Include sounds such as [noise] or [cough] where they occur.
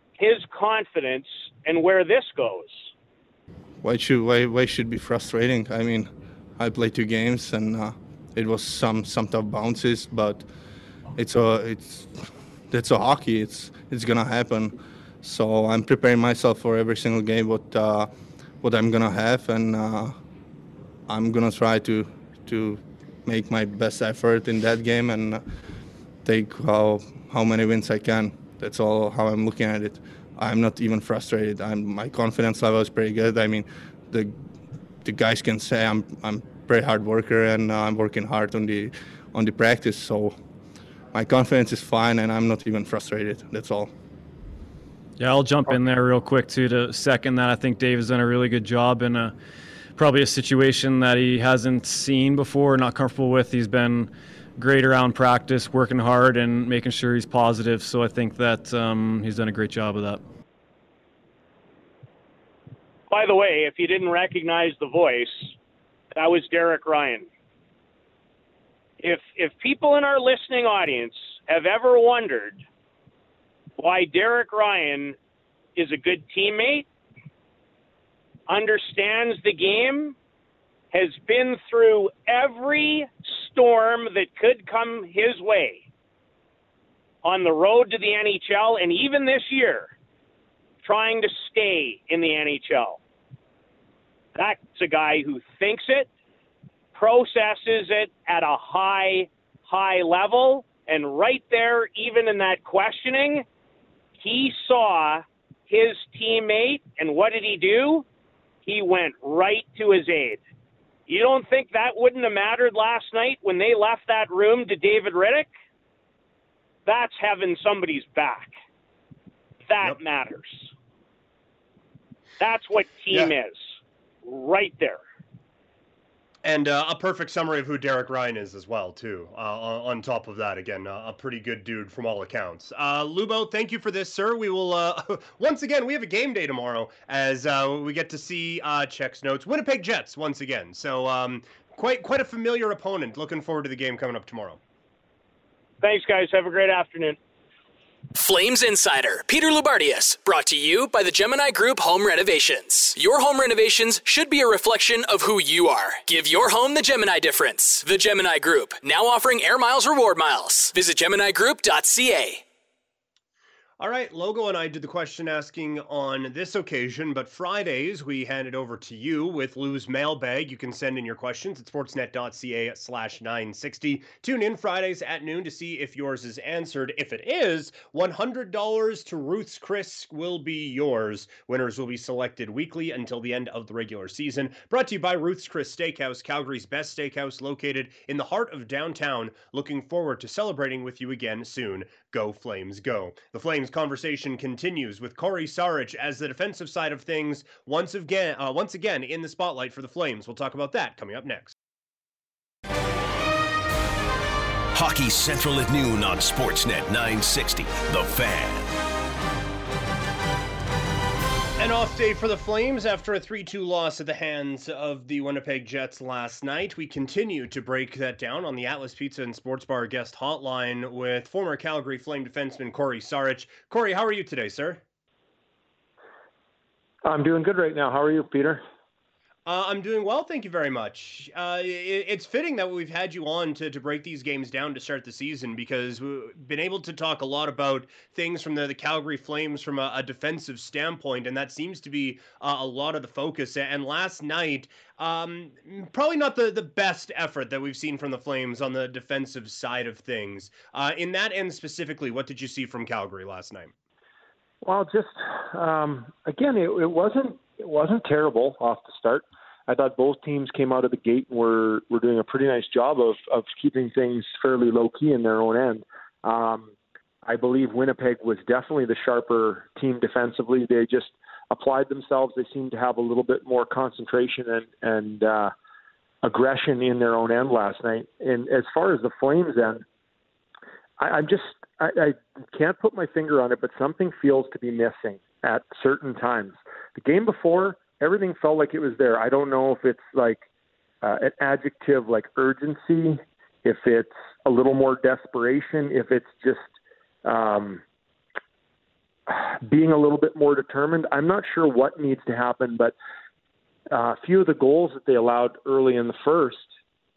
his confidence, and where this goes. Why should why, why should be frustrating? I mean, I played two games and uh, it was some some tough bounces, but it's a it's that's a hockey. It's it's gonna happen. So I'm preparing myself for every single game but. uh, what I'm gonna have, and uh, I'm gonna try to to make my best effort in that game and take how how many wins I can. That's all how I'm looking at it. I'm not even frustrated. I'm my confidence level is pretty good. I mean, the the guys can say I'm I'm very hard worker and uh, I'm working hard on the on the practice. So my confidence is fine and I'm not even frustrated. That's all. Yeah, I'll jump in there real quick too to second that. I think Dave has done a really good job in a probably a situation that he hasn't seen before, not comfortable with. He's been great around practice, working hard and making sure he's positive. So I think that um, he's done a great job of that. By the way, if you didn't recognize the voice, that was Derek Ryan. If if people in our listening audience have ever wondered why Derek Ryan is a good teammate, understands the game, has been through every storm that could come his way on the road to the NHL and even this year trying to stay in the NHL. That's a guy who thinks it, processes it at a high, high level, and right there, even in that questioning, he saw his teammate, and what did he do? He went right to his aid. You don't think that wouldn't have mattered last night when they left that room to David Rittich? That's having somebody's back. That yep. matters. That's what team yeah. is. Right there. And uh, a perfect summary of who Derek Ryan is as well, too. Uh, on top of that, again, uh, a pretty good dude from all accounts. Uh, Lubo, thank you for this, sir. We will uh, [laughs] once again we have a game day tomorrow as uh, we get to see checks notes Winnipeg Jets once again. So um, quite quite a familiar opponent. Looking forward to the game coming up tomorrow. Thanks, guys. Have a great afternoon. Flames Insider, Peter Loubardias, brought to you by the Gemini Group Home Renovations. Your home renovations should be a reflection of who you are. Give your home the Gemini difference. The Gemini Group, now offering Air Miles Reward Miles. Visit GeminiGroup.ca. All right, Logan and I did the question asking on this occasion, but Fridays we hand it over to you with Lou's mailbag. You can send in your questions at sportsnet.ca slash 960. Tune in Fridays at noon to see if yours is answered. If it is, $100 to Ruth's Chris will be yours. Winners will be selected weekly until the end of the regular season. Brought to you by Ruth's Chris Steakhouse, Calgary's best steakhouse located in the heart of downtown. Looking forward to celebrating with you again soon. Go Flames, go. The Flames conversation continues with Cory Sarich as the defensive side of things once again, uh, once again in the spotlight for the Flames. We'll talk about that coming up next. Hockey Central at noon on Sportsnet 960. The Fan. An off day for the Flames after a 3 2 loss at the hands of the Winnipeg Jets last night. We continue to break that down on the Atlas Pizza and Sports Bar guest hotline with former Calgary Flame defenseman Cory Sarich. Cory, how are you today, sir? I'm doing good right now. How are you, Peter? Uh, I'm doing well, thank you very much. Uh, it, it's fitting that we've had you on to, to break these games down to start the season because we've been able to talk a lot about things from the, the Calgary Flames from a, a defensive standpoint, and that seems to be uh, a lot of the focus. And last night, um, probably not the, the best effort that we've seen from the Flames on the defensive side of things. Uh, in that end specifically, what did you see from Calgary last night? Well, just um, again, it, it wasn't it wasn't terrible off the start. I thought both teams came out of the gate and were were doing a pretty nice job of of keeping things fairly low key in their own end. Um, I believe Winnipeg was definitely the sharper team defensively. They just applied themselves. They seemed to have a little bit more concentration and and uh, aggression in their own end last night. And as far as the Flames end, I, I'm just I, I can't put my finger on it, but something feels to be missing at certain times. The game before, everything felt like it was there. I don't know if it's like uh, an adjective like urgency, if it's a little more desperation, if it's just um, being a little bit more determined. I'm not sure what needs to happen, but uh, a few of the goals that they allowed early in the first,